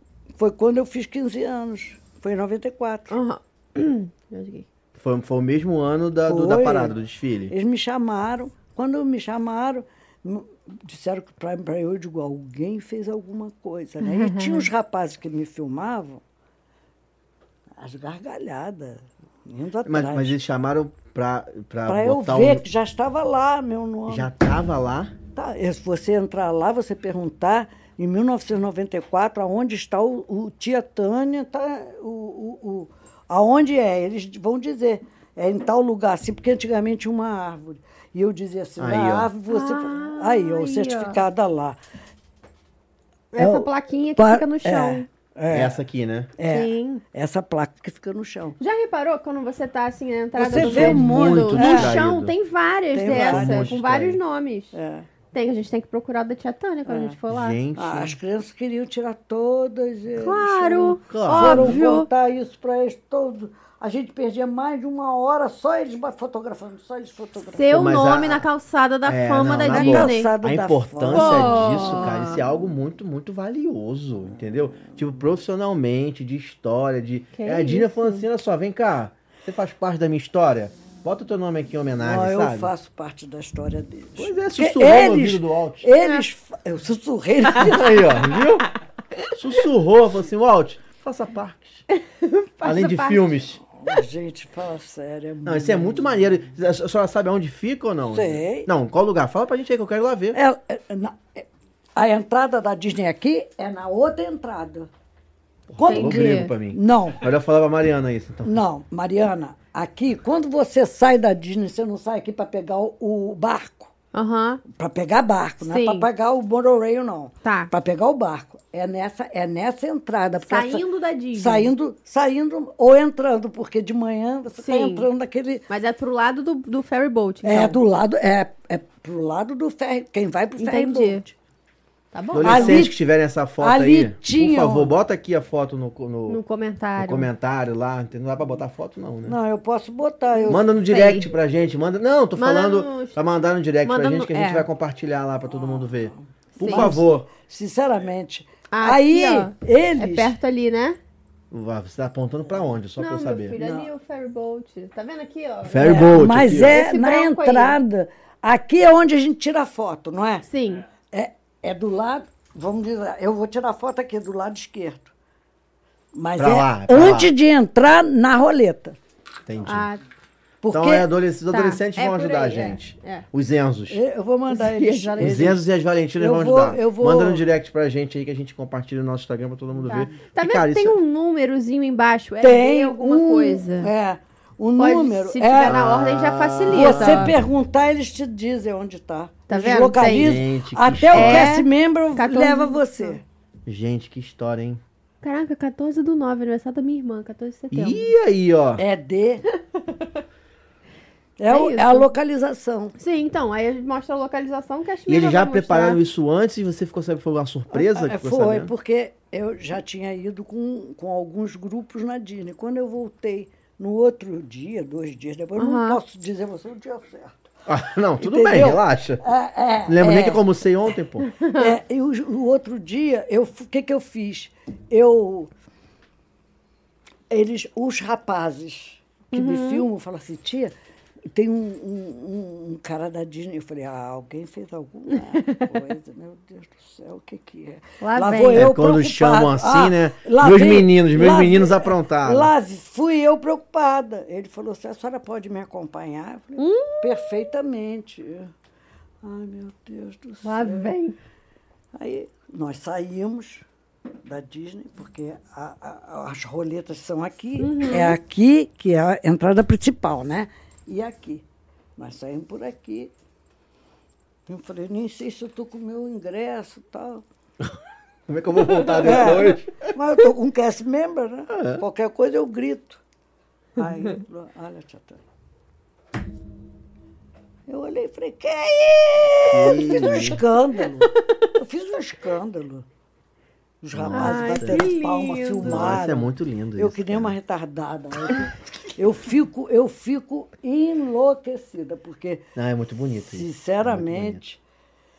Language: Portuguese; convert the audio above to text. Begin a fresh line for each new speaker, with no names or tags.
foi quando eu fiz 15 anos. Foi em 94.
Aham. Já joguei.
Foi, foi o mesmo ano da, do- da
Foi.
parada, do desfile.
Eles me chamaram. Quando me chamaram, m- disseram que para eu, eu digo, alguém fez alguma coisa, né? E tinha os rapazes que me filmavam, as gargalhadas, indo
Mas,
atrás.
mas eles chamaram pra, pra,
para eu
botar
ver
um...
que já estava lá meu nome.
Já tava lá?
Tá, e se você entrar lá, você perguntar, em 1994, aonde está o, o Tia Tânia, tá, o, o, o- aonde é? Eles vão dizer, é em tal lugar, assim, porque antigamente tinha uma árvore. E eu dizia assim,
Aí, ó.
na árvore você... aí, ó,
aí, ó.
o certificado tá lá.
Essa
É o-
plaquinha que
Pa-
fica no chão.
Essa aqui, né?
É, é,
Sim.
essa placa que fica no chão.
Já reparou quando você tá assim na entrada
Você
do
vê
do-
muito
no
distraído.
chão tem várias
Tem
dessas,
várias.
com
Muito
vários
distraído.
nomes.
É.
Tem, a gente tem que procurar da Tia Tânia quando a gente for lá.
Gente,
Ah, as crianças queriam tirar todas. eles
Claro,
foram-
Claro.
Foram
óbvio.
contar isso para eles todos. A gente perdia mais de uma hora só eles ba- fotografando, só eles fotografando.
Seu
Pô, mas
nome
a-
na calçada da
É,
fama
não,
da
na
boa.
Disney.
Calçada
a
da
importância
fama.
disso, cara, isso é algo muito, muito valioso, entendeu? Tipo, profissionalmente, de história, de...
Que
é, a Dina
isso.
falando assim, olha só, vem cá, você faz parte da minha história? Bota o teu nome aqui em homenagem,
Não, eu
sabe?
faço parte da história deles.
Pois é,
Porque
sussurrou no ouvido do Walt.
É.
Eles, fa- eu sussurrei.
Aí, ó, viu? Sussurrou, falou assim, Walt, faça parte. Além de
parte.
filmes.
gente, fala sério.
Não, isso é muito maneiro. A senhora sabe aonde fica ou não?
Sei.
Não, qual lugar? Fala pra gente aí que eu quero ir lá ver.
É- é- na- é- a entrada da Disney aqui é na outra entrada.
Falou
Quando,
grego pra mim.
não,
Olha, eu falava pra Mariana isso, então.
Não, Mariana, aqui, quando você sai da Disney, você não sai aqui para pegar o, o barco.
Aham.
Para pegar barco, não
Sim.
é para pegar o monorail, não.
Tá.
Para pegar o barco. É nessa, é nessa entrada. porque
Saindo da Disney.
Saindo, saindo ou entrando, porque de manhã você está
Sim.
entrando naquele.
Mas é pro lado do, do ferry boat, então.
É do lado, é, é pro lado do ferry. Quem vai pro ferry
Entendi.
boat.
Tá bom?
Adolescentes
Ali-
que tiverem essa foto
ali
aí,
tinha,
por favor,
ó.
bota aqui a foto no, co- no,
No comentário.
no comentário lá. Não dá pra botar foto, não, né?
Não, eu posso botar. Eu...
Manda no direct pra gente. Manda... Não, tô
Manda
falando
no-
pra mandar no direct
Manda
pra gente
no-
que a gente
é.
vai compartilhar lá pra todo mundo ver. Por
Sim.
um favor.
Sinceramente.
Ah,
aí,
aqui, ó. É
eles.
perto ali, né?
Vá, Você tá apontando pra onde? Só pra eu saber.
ali é o ferry boat. Tá vendo aqui, ó?
Ferry
É,
boat
Mas
aqui, ó.
é
Esse
na
branco aí.
entrada. Aqui é onde a gente tira foto, não é?
Sim.
É, é do lado, vamos dizer, eu vou tirar foto aqui do lado esquerdo. Mas
Pra
é
lá, pra
antes de entrar na roleta.
Entendi.
Ah,
Porque
Então é adolesc- os
Tá,
adolescentes
é
vão
por
ajudar
aí,
a gente.
é, é.
Os Enzos.
eu vou mandar eles.
Os
eles
Enzos e as Valentinas
Eu
vão
vou-
ajudar.
eu vou-
Manda no direct pra gente aí que a gente compartilha no nosso Instagram pra todo mundo
tá.
ver.
Tá
E,
um
vendo
cara, é
que tem
isso é-
um númerozinho embaixo? É
tem
alguma
um,
coisa.
É, o
Pode-
número.
se
é-
tiver na ordem, já facilita.
Você
ó.
perguntar, eles te dizem onde está.
Tá
eles
vendo? É
localizam.
Tem. Gente, que
Até o
chato.
cast member
14
leva
do-
você.
Gente, que história, hein?
Caraca, 14 do 9, aniversário da minha irmã, 14 de setembro.
E aí, ó.
Então. É de. É, o-
É
é a
isso.
localização.
Sim, então, aí mostra a localização que as
E eles já
prepararam
prepararam isso antes e você ficou sabendo, foi uma surpresa?
É,
que ficou
Foi,
sabendo?
porque eu já tinha ido com, com alguns grupos na Disney. Quando eu voltei no outro dia, dois dias depois, eu
Aham.
não posso dizer a você é o dia certo.
Ah, não, tudo bem,
Entendeu?
relaxa.
É,
Não Lembro nem que eu almocei ontem, pô.
É, e o, o outro dia, eu f- o que, que eu fiz? Eu. Eles, os rapazes que
Uhum.
me filmam, falam assim, tia, tem um, um- um- um cara da Disney. Eu falei, ah, alguém fez alguma coisa, meu Deus do céu, o que, que é?
Lá vem.
vou
É
eu
quando
preocupada.
chamam assim, né?
lá
Meus
vem-
meninos, meus
lá
meninos
vem-
aprontaram.
Lá fui eu preocupada. Ele falou assim, a senhora pode me acompanhar? Eu falei,
Hum.
perfeitamente. Ai, meu Deus do céu.
Lá vem.
Aí nós saímos da Disney, porque a- a- as roletas são aqui. É aqui que é a entrada principal, né? E aqui. Nós saímos por aqui. Eu falei, nem sei se eu estou com o meu ingresso e tal.
Como é que eu vou voltar depois?
Mas eu estou com um cast member, né?
É.
Qualquer coisa eu grito. Aí ele falou, olha, tia Tânia. Eu olhei e falei, que é isso? Eu fiz um escândalo. Eu fiz um escândalo. Os rapazes
Ai, que
bateram palma,
lindo.
filmaram.
Nossa, é muito lindo
Eu
isso,
que nem
cara.
uma retardada. né? Eu fico, eu fico enlouquecida, porque,
Ah, é muito bonito isso.
sinceramente,